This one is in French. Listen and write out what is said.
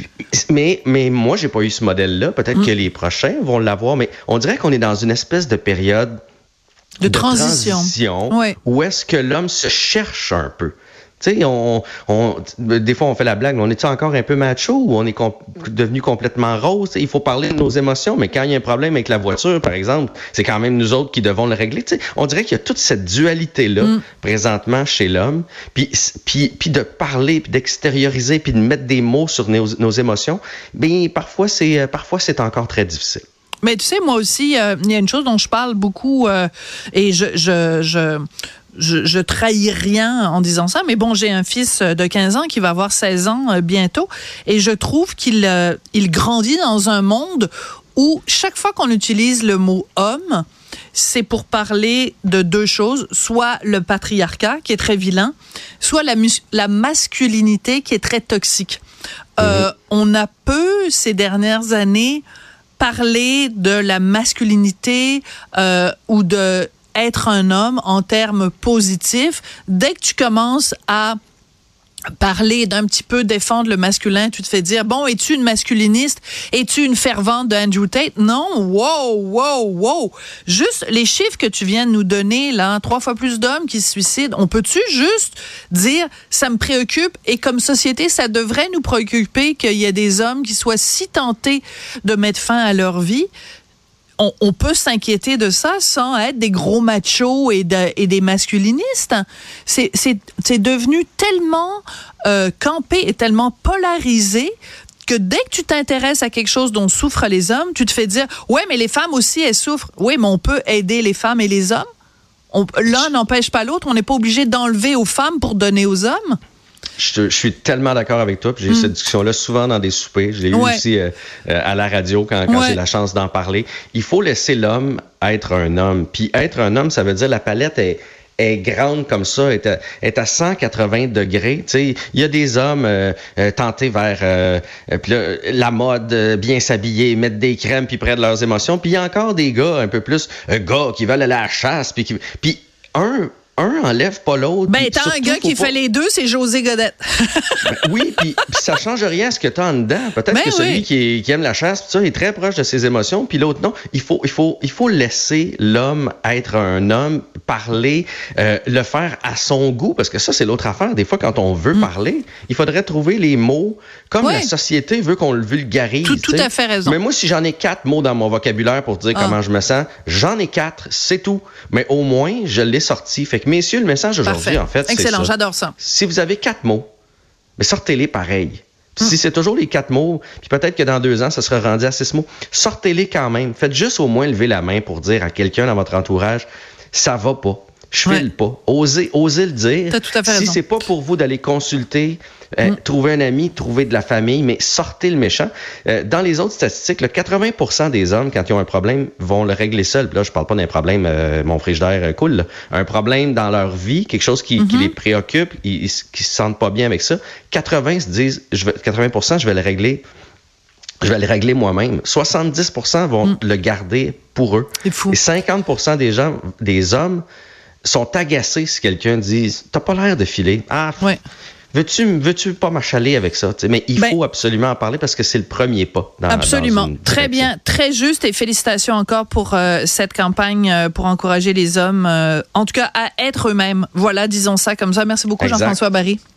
mais, mais moi, j'ai pas eu ce modèle-là. Peut-être Mm. que les prochains vont l'avoir, mais on dirait qu'on est dans une espèce de période De transition. où est-ce que l'homme se cherche un peu. Tu sais, on, on, des fois, on fait la blague, mais on est encore un peu macho ou on est com- devenu complètement rose? Il faut parler de nos émotions, mais quand il y a un problème avec la voiture, par exemple, c'est quand même nous autres qui devons le régler. Tu sais, on dirait qu'il y a toute cette dualité-là Mm. présentement chez l'homme. Puis, puis, puis de parler, puis d'extérioriser, puis de mettre des mots sur nos, nos émotions, bien, parfois, c'est euh, parfois c'est encore très difficile. Mais tu sais, moi aussi, euh, il y a une chose dont je parle beaucoup euh, et je, je, je, je, je trahis rien en disant ça, mais bon, j'ai un fils de 15 ans qui va avoir 16 ans euh, bientôt et je trouve qu'il euh, il grandit dans un monde où chaque fois qu'on utilise le mot homme, c'est pour parler de deux choses, soit le patriarcat qui est très vilain, soit la, masculinité qui est très toxique. Euh, on a peu ces dernières années parlé de la masculinité euh, ou de être un homme en termes positifs. Dès que tu commences à parler d'un petit peu défendre le masculin, tu te fais dire bon, es-tu une masculiniste? Es-tu une fervente de Andrew Tate? Non, wow, wow, wow. Juste les chiffres que tu viens de nous donner là, trois fois plus d'hommes qui se suicident. On peut-tu juste dire ça me préoccupe et comme société, ça devrait nous préoccuper qu'il y ait des hommes qui soient si tentés de mettre fin à leur vie? On, peut s'inquiéter de ça sans être des gros machos et, de- et des masculinistes. C'est devenu tellement euh, campé et tellement polarisé que dès que tu t'intéresses à quelque chose dont souffrent les hommes, tu te fais dire ouais mais les femmes aussi elles souffrent. Oui mais on peut aider les femmes et les hommes. L'un n'empêche pas l'autre. On n'est pas obligé d'enlever aux femmes pour donner aux hommes. Je, suis tellement d'accord avec toi. J'ai eu cette discussion-là souvent dans des soupers. Je l'ai eu aussi euh, euh, à la radio quand, quand Ouais. j'ai la chance d'en parler. Il faut laisser l'homme être un homme. Puis être un homme, ça veut dire la palette est est grande comme ça, est à, est à 180 degrés. Tu sais, il y a des hommes euh, euh, tentés vers euh, euh, la mode, euh, bien s'habiller, mettre des crèmes puis près de leurs émotions. Puis il y a encore des gars un peu plus euh, gars qui veulent aller à la chasse puis un un enlève pas l'autre. Ben, étant un gars qui pas- fait les deux, c'est José Godette. ben oui, puis ça change rien à ce que tu as en dedans. Peut-être Ben que celui oui. qui, est- qui aime la chasse, pis ça, est très proche de ses émotions, puis l'autre non. Il faut, il faut, il faut laisser l'homme être un homme, parler, euh, le faire à son goût, parce que ça, c'est l'autre affaire. Des fois, quand on veut parler, il faudrait trouver les mots comme Mm. La société veut qu'on le vulgarise. Tout- à fait raison. Mais moi, si j'en ai quatre mots dans mon vocabulaire pour dire Ah. comment je me sens, j'en ai quatre, c'est tout. Mais au moins, je l'ai sorti. Fait que, messieurs, le message aujourd'hui, en fait, c'est Excellent, j'adore ça. Si vous avez quatre mots, mais sortez-les pareil. Puis Hum. Si c'est toujours les quatre mots, puis peut-être que dans deux ans, ça sera rendu à six mots, sortez-les quand même. Faites juste au moins lever la main pour dire à quelqu'un dans votre entourage, ça va pas, je file Ouais. pas. Osez, osez le dire. T'as tout à fait si c'est pas pour vous d'aller consulter, euh, Hum. trouver un ami, trouver de la famille, mais sortez le méchant. Euh, dans les autres statistiques, là, 80% des hommes, quand ils ont un problème, vont le régler seuls. Puis là, je parle pas d'un problème, euh, mon frigidaire euh, coule, là. un problème dans leur vie, quelque chose qui, Mm-hmm. qui les préoccupe, ils, ils, qui se sentent pas bien avec ça. 80 se disent, je vais, 80 je vais le régler. Je vais le régler moi-même. 70% vont le garder pour eux. Mm. C'est fou. Et 50 des gens, des hommes, sont agacés si quelqu'un dit T'as pas l'air de filer. Ah, Ouais. veux-tu veux-tu pas m'achaler avec ça? Mais il Ben- faut absolument en parler parce que c'est le premier pas. Dans, Absolument. dans très bien, très juste et félicitations encore pour euh, cette campagne euh, pour encourager les hommes, euh, en tout cas à être eux-mêmes. Voilà, disons ça comme ça. Merci beaucoup. Jean-François Barry.